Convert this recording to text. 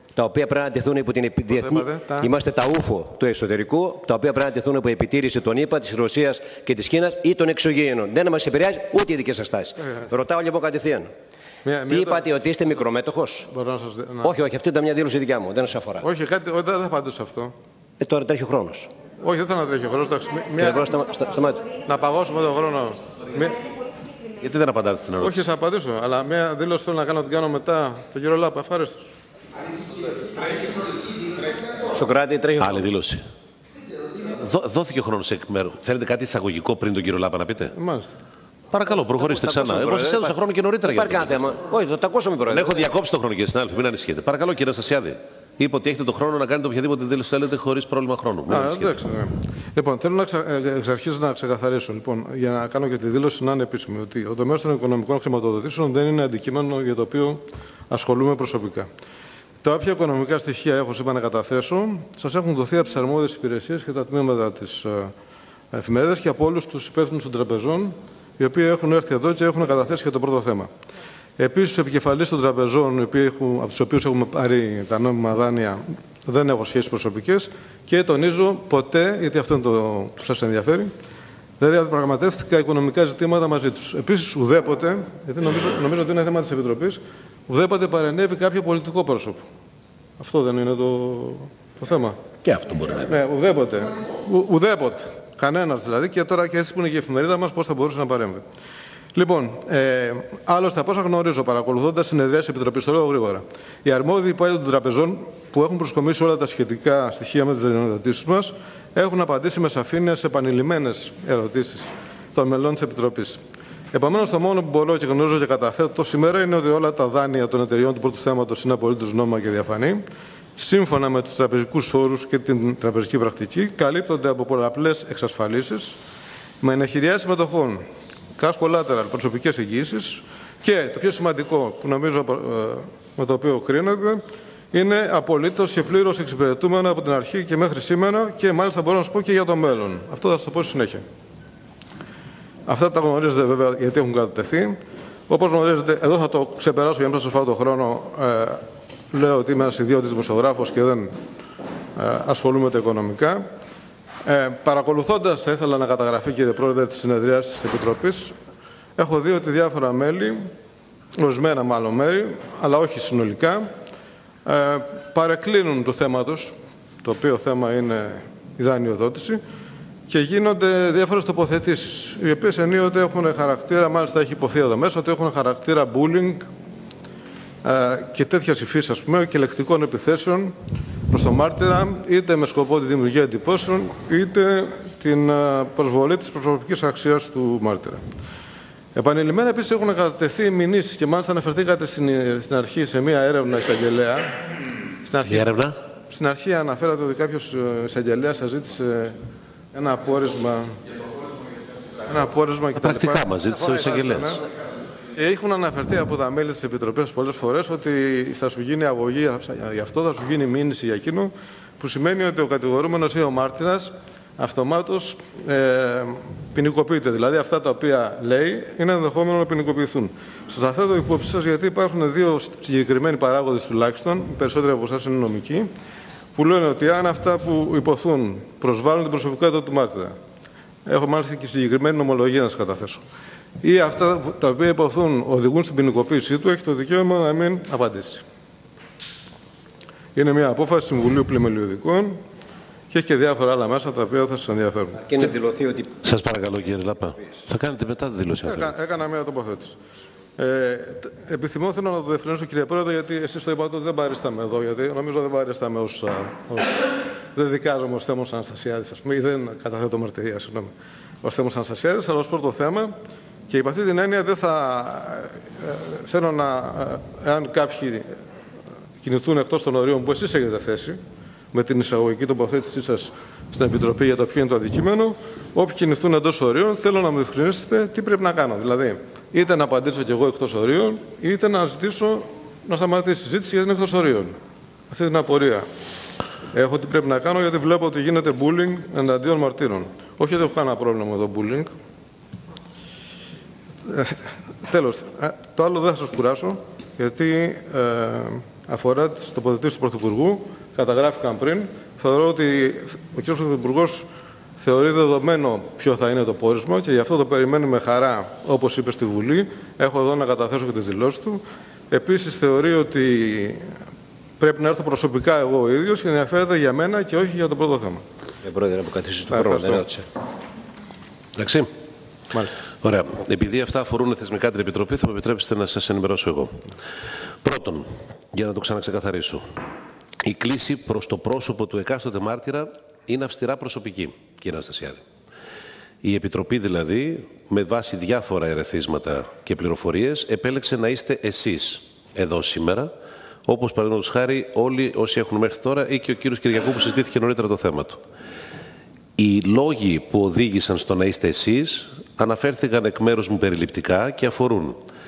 τα οποία πρέπει να τεθούν υπό την επι- διεθνή... θέμα, τα- Είμαστε τα ούφο του εσωτερικού, τα οποία πρέπει να τεθούν υπό επιτήρηση των ΗΠΑ, της Ρωσίας και της Κίνας ή των εξωγήινων. Δεν μας επηρεάζει ούτε η δική σας στάση. Ρωτάω λοιπόν κατευθείαν. Μία- Τι μία- είπατε, ότι είστε μικρομέτωχος; Μπορώ να σας... δι- να- Όχι, όχι, αυτή ήταν μια δήλωση δικιά μου, δεν σας αφορά. Όχι, κάτι, όχι, δεν θα απαντήσω σε αυτό. Ε, τώρα τρέχει ο χρόνος. Όχι, δεν θέλω να τρέχει ο χρόνος. εντάξει, μη- Κύριε Μια... Πρόεδρε, σταμα- στα- σταμάτη. Να παγώσουμε τον χρόνο. Μη- Γιατί δεν απαντάτε στην ερώτηση; Όχι, θα απαντήσω. Αλλά μια δήλωση θέλω να κάνω, την κάνω μετά. Το κύριο Λάπα, ευχαριστώ. Σοκράτη, τρέχει ο Άλλη χρόνος. δήλωση. Δώ, δόθηκε ο χρόνος εκ μέρου. Θέλετε κάτι εισαγωγικό πριν τον κύριο Λάπα να πείτε; Μάλιστα. Παρακαλώ, προχωρήστε Τα ξανά. ακούσαμε, Εγώ σας Πρόεδρε. έδωσα Δεν χρόνο και νωρίτερα για Υπάρχει αυτό. κανένα θέμα. Όχι, θα τα ακούσαμε, Δεν Πρόεδρε. έχω διακόψει τον χρόνο, κύριε συνάδελφε, μην ανησυχείτε. Παρακαλώ, κύριε Αναστασιάδη. Είπε ότι έχετε τον χρόνο να κάνετε οποιαδήποτε δήλωση θέλετε χωρίς πρόβλημα χρόνου. Μην Α, ανησυχείτε. εντάξει. ναι. Λοιπόν, θέλω να ξα... ε, εξ αρχής να ξεκαθαρίσω, λοιπόν, για να κάνω και τη δήλωση να είναι επίσημη, ότι ο τομέας των οικονομικών χρηματοδοτήσεων δεν είναι αντικείμενο για το οποίο ασχολούμαι προσωπικά. Τα όποια οικονομικά στοιχεία έχω σήμερα να καταθέσω, σας έχουν δοθεί από τις αρμόδιες υπηρεσίες και τα τμήματα της εφημερίδας και από όλους τους υπεύθυνους των τραπεζών, οι οποίοι έχουν έρθει εδώ και έχουν καταθέσει και το πρώτο θέμα. Επίσης, ο επικεφαλή των τραπεζών, οι οποίοι έχουν, από τους οποίους έχουμε πάρει τα νόμιμα δάνεια, δεν έχω σχέσεις προσωπικές και τονίζω ποτέ, γιατί αυτό είναι το που σας ενδιαφέρει, δεν διαπραγματεύτηκα οικονομικά ζητήματα μαζί τους. Επίσης, ουδέποτε, γιατί νομίζω, νομίζω ότι είναι θέμα της Επιτροπής, ουδέποτε παρενέβη κάποιο πολιτικό πρόσωπο. Αυτό δεν είναι το, το θέμα. Και αυτό μπορεί να είναι. Ναι, ουδέποτε. Ο, ουδέποτε. Κανένας δηλαδή. Και τώρα και έτσι που είναι και η εφημερίδα μας, πώς θα μπορούσε να παρέμβει. Λοιπόν, ε, άλλωστε, από όσα γνωρίζω, παρακολουθώντας συνεδρία της Επιτροπής, το λέω γρήγορα, οι αρμόδιοι υπάλληλοι των τραπεζών που έχουν προσκομίσει όλα τα σχετικά στοιχεία με τις δανειοδοτήσει μας έχουν απαντήσει με σαφήνεια σε επανειλημμένες ερωτήσεις των μελών της Επιτροπής. Επομένως, το μόνο που μπορώ και γνωρίζω και καταθέτω σήμερα είναι ότι όλα τα δάνεια των εταιριών του πρώτου θέματος είναι απολύτως νόμιμα και διαφανή. Σύμφωνα με τους τραπεζικούς όρους και την τραπεζική πρακτική, καλύπτονται από πολλαπλές εξασφαλίσεις με ενεχειριά συμμετοχών, cash collateral, προσωπικές εγγύησεις και το πιο σημαντικό που νομίζω ε, με το οποίο κρίνεται είναι απολύτως και πλήρως εξυπηρετούμενο από την αρχή και μέχρι σήμερα και μάλιστα μπορώ να σου πω και για το μέλλον. Αυτό θα σα το πω στη συνέχεια. Αυτά τα γνωρίζετε βέβαια γιατί έχουν κατατεθεί. Όπως γνωρίζετε, εδώ θα το ξεπεράσω για να μην σας φάω το χρόνο. Ε, λέω ότι είμαι ένας ιδιώτης δημοσιογράφος και δεν ε, ασχολούμαι με τα οικονομικά. Ε, Παρακολουθώντας, θα ήθελα να καταγραφεί, κύριε Πρόεδρε, της συνεδρία της Επιτροπής, έχω δει ότι διάφορα μέλη, ορισμένα μάλλον μέρη, αλλά όχι συνολικά, ε, παρεκκλίνουν τους θέματος, το οποίο θέμα είναι η δανειοδότηση, και γίνονται διάφορες τοποθετήσεις, οι οποίες ενίοτε έχουν χαρακτήρα, μάλιστα έχει υποθεί εδώ μέσα, ότι έχουν χαρακτήρα bullying ε, και τέτοιας υφής, ας πούμε, και λεκτικών επιθέσεων προς τον μάρτυρα, είτε με σκοπό τη δημιουργία εντυπώσεων, είτε την ε, προσβολή της προσωπικής αξίας του μάρτυρα. Επανειλημμένα επίσης έχουν κατατεθεί μηνύσεις και μάλιστα αναφερθήκατε στην, στην αρχή σε μία έρευνα εισαγγελέα. Στην αρχή, Η έρευνα; στην αρχή αναφέρατε ότι κάποιος εισαγγελέα σας ζήτησε ένα απόρρισμα. Ένα απόρρισμα και τα πρακτικά λοιπά. μας ζήτησε ο εισαγγελέας. Ναι. Και Έχουν αναφερθεί από τα μέλη της Επιτροπής πολλές φορές ότι θα σου γίνει αγωγή γι' αυτό, θα σου γίνει μήνυση για εκείνο, που σημαίνει ότι ο κατηγορούμενος ή ο μάρτυρας αυτομάτως ε, ποινικοποιείται. Δηλαδή αυτά τα οποία λέει είναι ενδεχόμενο να ποινικοποιηθούν. Σα τα θέτω υπόψη σας γιατί υπάρχουν δύο συγκεκριμένοι παράγοντες τουλάχιστον, οι περισσότεροι από εσάς είναι νομικοί, που λένε ότι αν αυτά που υποθούν προσβάλλουν την προσωπικότητα του μάρτυρα, έχω μάλιστα και συγκεκριμένη νομολογία να σας καταθέσω, ή αυτά που- τα οποία υποθούν οδηγούν στην ποινικοποίησή του, έχει το δικαίωμα να μην απαντήσει. Είναι μια απόφαση Συμβουλίου Πλημελιωδικών και έχει και διάφορα άλλα μέσα τα οποία θα σας ενδιαφέρουν. Και είναι δηλωθεί ότι Σας παρακαλώ, κύριε Λάπα. Θα κάνετε μετά τη δήλωση. αν θέλετε. Έκα, έκανα μια τοποθέτηση. Ε, τ- επιθυμώ θέλω να το διευκρινίσω κύριε Πρόεδρε γιατί εσείς το είπατε ότι δεν παρίσταμε εδώ γιατί νομίζω δεν παρίσταμε ως, α, ως δεν δικάζομαι ως Θέμος Αναστασιάδης ας πούμε ή δεν καταθέτω μαρτυρία συγγνώμη ως Θέμος Αναστασιάδης αλλά ως πρώτο θέμα και υπ' αυτή την έννοια δεν θα ε, ε, θέλω να ε, εάν κάποιοι κινηθούν εκτός των ορίων που εσείς έχετε θέσει με την εισαγωγική τοποθέτησή σας στην Επιτροπή για το ποιο είναι το αντικείμενο. Όποιοι κινηθούν εντός ορίων, θέλω να μου διευκρινίσετε τι πρέπει να κάνω. Δηλαδή, είτε να απαντήσω κι εγώ εκτός ορίων, είτε να ζητήσω να σταματήσει η συζήτηση γιατί είναι εκτός ορίων. Αυτή την απορία. Έχω τι πρέπει να κάνω γιατί βλέπω ότι γίνεται bullying εναντίον μαρτύρων. Όχι ότι έχω κανένα πρόβλημα με το bullying. Ε, τέλος, ε, το άλλο δεν θα σας κουράσω, γιατί ε, αφορά τις τοποθετήσεις του Πρωθυπουργού, καταγράφηκαν πριν. Θεωρώ ότι ο κ. Πρωθυπουργός θεωρεί δεδομένο ποιο θα είναι το πόρισμα και γι' αυτό το περιμένει με χαρά, όπως είπε στη Βουλή. Έχω εδώ να καταθέσω και τις δηλώσεις του. Επίσης θεωρεί ότι πρέπει να έρθω προσωπικά εγώ ο ίδιος και ενδιαφέρεται για μένα και όχι για το πρώτο θέμα. Ε, πρόεδρε, να καθίσει το Α, χρόνο, δεν ευχαριστώ. ρώτησε. Εντάξει. Μάλιστα. Ωραία. Επειδή αυτά αφορούν θεσμικά την Επιτροπή, θα με επιτρέψετε να σας ενημερώσω εγώ. Πρώτον, για να το ξαναξεκαθαρίσω. Η κλίση προς το πρόσωπο του εκάστοτε μάρτυρα είναι αυστηρά προσωπική, κύριε Αναστασιάδη. Η Επιτροπή δηλαδή, με βάση διάφορα ερεθίσματα και πληροφορίες, επέλεξε να είστε εσείς εδώ σήμερα, όπως παραδείγματος χάρη όλοι όσοι έχουν μέχρι τώρα ή και ο κύριος Κυριακού που συζητήθηκε νωρίτερα το θέμα του. Οι λόγοι που οδήγησαν στο να είστε εσείς αναφέρθηκαν εκ μέρους μου περιληπτικά και αφορούν